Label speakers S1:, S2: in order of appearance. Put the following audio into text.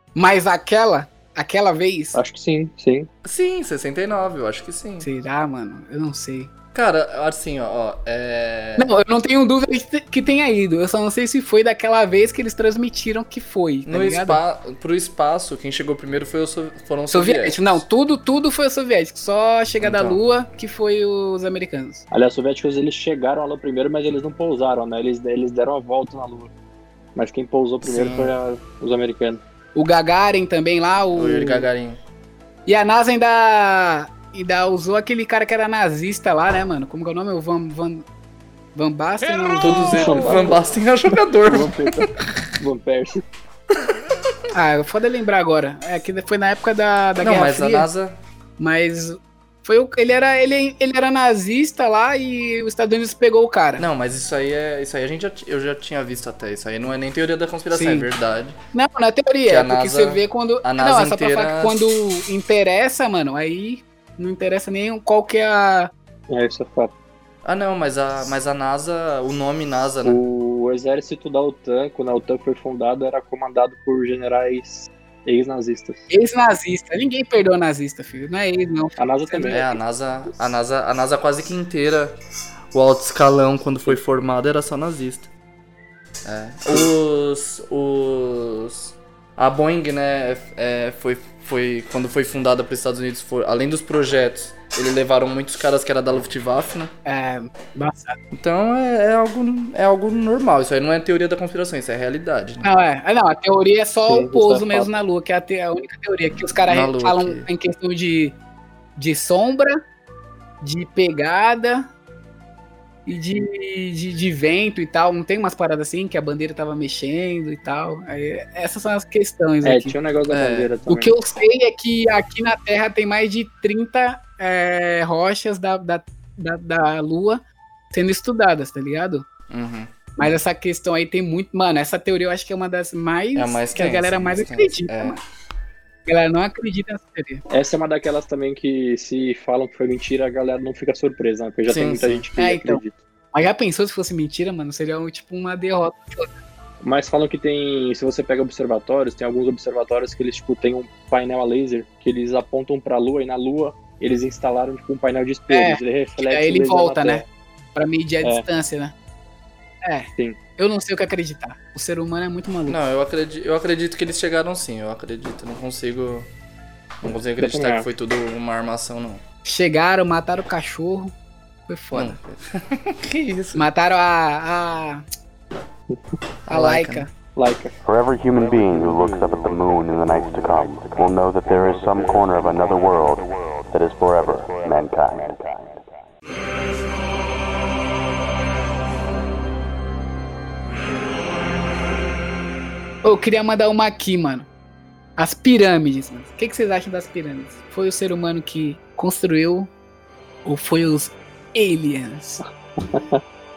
S1: Mas aquela, aquela vez.
S2: Acho que sim, sim.
S3: Sim, 69, eu acho que sim.
S1: Será, mano? Eu não sei.
S3: Cara, assim, ó, ó, é.
S1: Não, eu não tenho dúvida que te- que tenha ido. Eu só não sei se foi daquela vez que eles transmitiram que foi. Tá
S3: No
S1: ligado?
S3: espa... Pro espaço, quem chegou primeiro foi o so... foram os soviéticos.
S1: Soviético. Não, tudo, tudo foi o soviético. Só a chegada da
S3: Então.
S1: Lua que foi os americanos.
S2: Aliás, os soviéticos eles chegaram à Lua primeiro, mas eles não pousaram, né? Eles, eles deram a volta na Lua. Mas quem pousou primeiro
S3: Sim.
S2: foi a- os americanos.
S1: O Gagarin também lá, o.
S3: O Yuri Gagarin.
S1: E a NASA ainda. Ainda usou aquele cara que era nazista lá, né, mano? Como que é o nome? O Van. Van, Van Basten? Não?
S3: Todos eles.
S2: Van
S3: Van Basten é jogador.
S2: Van Persie- Van Persie.
S1: Ah, foda lembrar agora. É que foi na época da, da
S3: Não,
S1: Guerra
S3: mas
S1: Fria.
S3: a NASA.
S1: Mas foi o, ele era ele, ele era nazista lá e os Estados Unidos pegou o cara.
S3: Não, mas isso aí é. Isso aí a gente já... t- eu já tinha visto até. Isso aí não é nem teoria da conspiração,
S1: Sim.
S3: é verdade.
S1: Não, na teoria,
S3: Que a
S1: é porque
S3: NASA-
S1: você vê quando
S3: a
S1: Não,
S3: NASA
S1: é só pra falar
S3: inteira-
S1: que quando interessa, mano, aí não interessa nem qual que é a
S2: É, isso é fato.
S3: Ah não, mas a, mas a NASA. O nome NASA, né?
S2: O exército da OTAN, quando a OTAN foi fundada, era comandado por generais ex-nazistas.
S1: ex-nazista. Ninguém perdoa nazista, filho. Não é ex, não.
S2: A NASA também.
S3: É, a NASA. A NASA, a NASA quase que inteira. O alto escalão, quando foi formado, era só nazista. É. Os. Os. A Boeing, né? é, foi, foi. Quando foi fundada para os Estados Unidos, foi- além dos projetos, eles levaram muitos caras que era da Luftwaffe, né?
S1: É, embaçado.
S3: Então é, é algo, é algo normal. Isso aí não é teoria da conspiração, isso é realidade. Né?
S1: Não, é. Ah, Não, a teoria é só
S2: Sim,
S1: o pouso
S2: isso é
S1: mesmo
S2: fato.
S1: na lua, que é a, te- a única teoria que os caras
S3: Na Lua,
S1: falam
S3: que-
S1: em questão de de sombra, de pegada e de, de, de vento e tal. Não tem umas paradas assim que a bandeira tava mexendo e tal. Aí, essas são as questões
S2: É,
S1: aqui.
S2: tinha um negócio da
S3: É.
S2: bandeira também.
S1: O que eu sei é que aqui na Terra tem mais de 30 é, rochas da, da, da, da Lua sendo estudadas, tá ligado?
S3: Uhum.
S1: Mas essa questão aí tem muito. Mano, essa teoria eu acho que é uma das mais.
S3: É a mais
S1: que a
S3: tensa,
S1: galera
S3: a
S1: mais
S3: mais tensa,
S1: acredita, né?
S3: é.
S1: mano. A galera não acredita nessa teoria.
S2: Essa é uma daquelas também que se falam que foi mentira, a galera não fica surpresa, né? Porque já
S3: Sim,
S2: tem muita
S3: sim.
S2: gente que
S1: É, então.
S2: acredita.
S1: Mas já pensou se fosse mentira, mano? Seria um, tipo uma derrota.
S2: Mas falam que tem, se você pega observatórios, tem alguns observatórios que eles tipo tem um painel a laser que eles apontam pra lua e na lua eles instalaram tipo um painel de espelhos, ele reflete
S1: É, Aí
S2: o
S1: ele
S2: laser na
S1: volta, né?
S2: Terra.
S1: Pra medir a
S2: É.
S1: distância, né? É.
S2: Sim.
S1: Eu não sei o que acreditar. O ser humano é muito maluco.
S3: Não, eu acredito, eu acredito que eles chegaram sim, eu acredito. Não consigo. Não consigo
S2: também
S3: acreditar que
S2: acho.
S3: foi tudo uma armação, não.
S1: Chegaram, mataram o cachorro. Foi foda.
S3: Não. que isso?
S1: Mataram a. A, a Laika.
S2: Laika. né?
S4: For every human being who looks up at the moon in the nights to come will know that there is some corner of another world that is forever mankind.
S1: Eu queria mandar uma aqui, mano. As pirâmides, mano. O que, que vocês acham das pirâmides? Foi o ser humano que construiu? Ou foi os aliens.